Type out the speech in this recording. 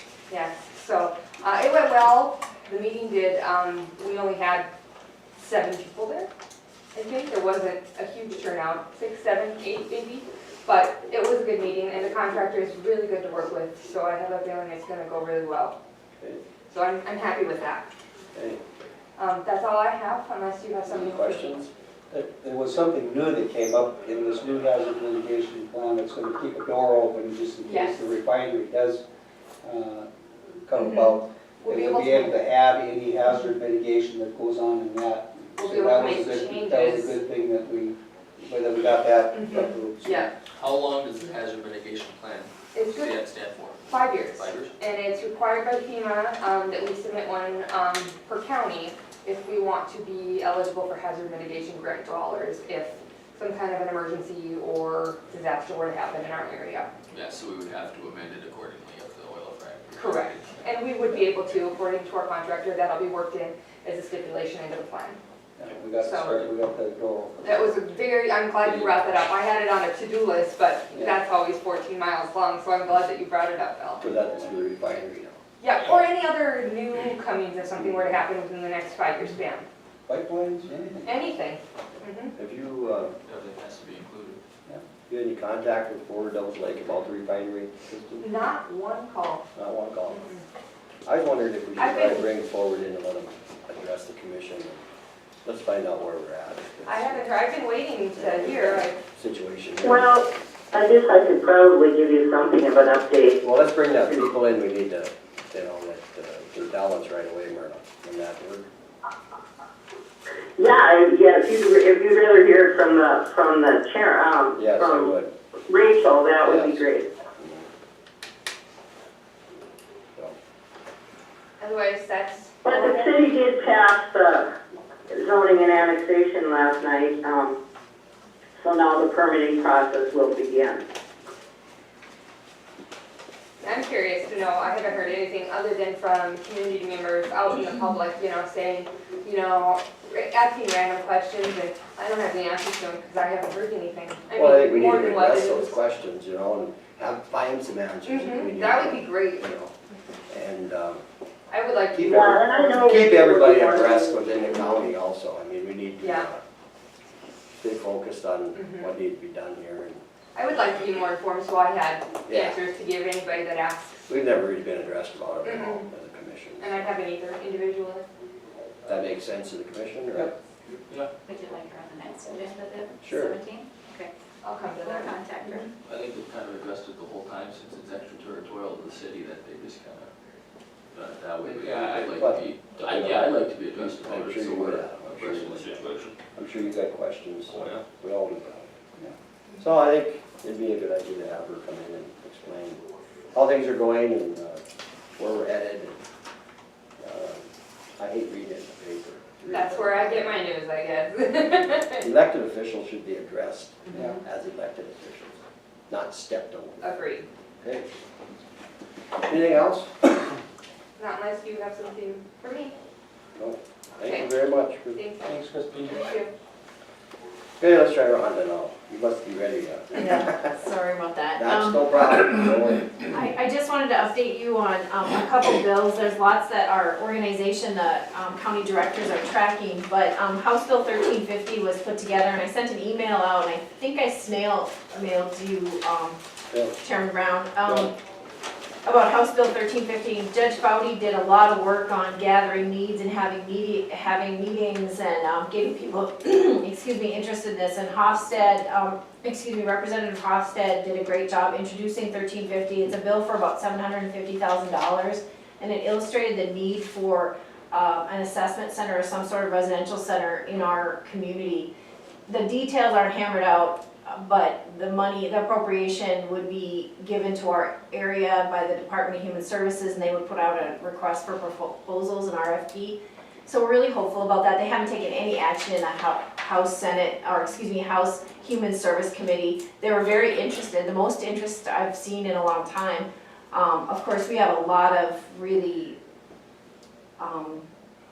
Yes, so uh, it went well. The meeting did, um, we only had seven people there. I think there wasn't a huge turnout, six, seven, eight maybe. But it was a good meeting and the contractor is really good to work with, so I have a feeling it's gonna go really well. Okay. So I'm, I'm happy with that. Any Um, That's all I have unless you have something. questions? There there was something new that came up in this new hazard mitigation plan that's going to keep a door open just in case Yes. the refinery does uh, come Mhm. about. We'll be And able we'll be able to, to add any hazard mitigation that goes on in that. we'll So be able that to make was a good- That was a changes. Mm-hmm. good thing that we, that we got that approved. Yeah, How long does the hazard mitigation plan it's good, stand, stand for? five years. Five years? And it's required by FEMA um, that we submit one um, per county if we want to be eligible for hazard mitigation grant dollars if some kind of an emergency or disaster were to happen in our area. Yeah, so we would have to amend it accordingly if the oil frac. Correct. And we would be able to, according to our contractor, that'll be worked in as a stipulation into the plan. Yeah, We got, So- started- we got the door open. That was a very, I'm glad you brought that up. I had it on a to-do list, but Yeah. that's always 14 miles long, so I'm glad that you brought it up, Bill. For that to the refinery. Yeah, or any other new comings if something were to happen within the next five-year span. Pipelines, anything? Anything. Mhm. Have you, uh, Everything has to be included. you had any contact with Forward Devils Lake about the refinery system? Not one call. Not one call. I was wondering if we should I've try been- to bring forward in and let them address the commission. Let's find out where we're at. I haven't, heard- I've been waiting to hear, I- Situation. here. Well, I guess I could probably give you something of an update. Well, let's bring that people in, we need to, you know, let, uh, the balance right away, Myrna, in that word. Yeah, I- yeah, if you, if you'd rather hear from the, from the chair, um, Yes, I from would. Rachel, that would be Yes. great. So, otherwise that's. But the city did pass the zoning and annexation last night, um, so now the permitting process will begin. I'm curious to know, I haven't heard anything other than from community members out in the public, you know, saying, you know, ra- asking random questions and I don't have the answers to them because I haven't heard anything. Well, I think we mean, need more to than what address it those is. questions, you know, and have, find some answers. if we Mhm, need that would to, be great. You know, and, um, I would like Keep to. Yeah, and I Oh, know. we- Keep everybody abreast within the county also, I mean, we need to uh, Yeah. stay focused on Mhm. what needs to be done here, and I would like to be more informed so I had Yeah. answers to give anybody that asks. we've never really been addressed about it at all Mm-hmm. as a commission. And I'd have an either individual. That makes sense to the commission, right? Yeah, Would you like her on the next agenda then? Sure. Seventeen? Okay, I'll come to we'll that. contact her. I think they've kind of addressed it the whole time since it's extraterritorial to the city that they just kind of done it that way. But yeah, I'd like to be, I, yeah, I'd like to be addressed about I'm it sure so you we're would. abreast of the situation. I'm sure you've got questions, Oh, yeah. we all do that. yeah. So I think it'd be a good idea to have her come in and explain how things are going and uh, where we're headed. and, uh, I hate reading it in the paper. That's where I get my news, I guess. Elected officials should be addressed Yeah. Mm-hmm. as elected officials, not stepped over. Agreed. Okay. Anything else? Not unless you have something for me. No. Thank you very much. for- Thanks. Thanks, Christine. Thank you. Okay, let's try Rhonda now. You must be ready now. Yeah, sorry about that. That's Um, no problem. Don't worry. I, I just wanted to update you on um, a couple bills. There's lots that our organization, the um, county directors are tracking, but um, House Bill 1350 was put together, and I sent an email out, and I think I snail mailed you, um, Yeah. Chairman Brown, um, about House Bill 1350. Judge Bowdy did a lot of work on gathering needs and having media, having meetings and um, getting people, excuse me, interested in this. And Hofstad, um, excuse me, Representative Hofstad did a great job introducing thirteen fifty. It's a bill for about seven hundred and fifty thousand dollars. And it illustrated the need for uh, an assessment center or some sort of residential center in our community. The details aren't hammered out, uh, but the money, the appropriation would be given to our area by the Department of Human Services and they would put out a request for proposals and RFP. So we're really hopeful about that. They haven't taken any action in the Hou- House Senate, or excuse me, House Human Service Committee. They were very interested, the most interest I've seen in a long time. Um, of course, we have a lot of really, um,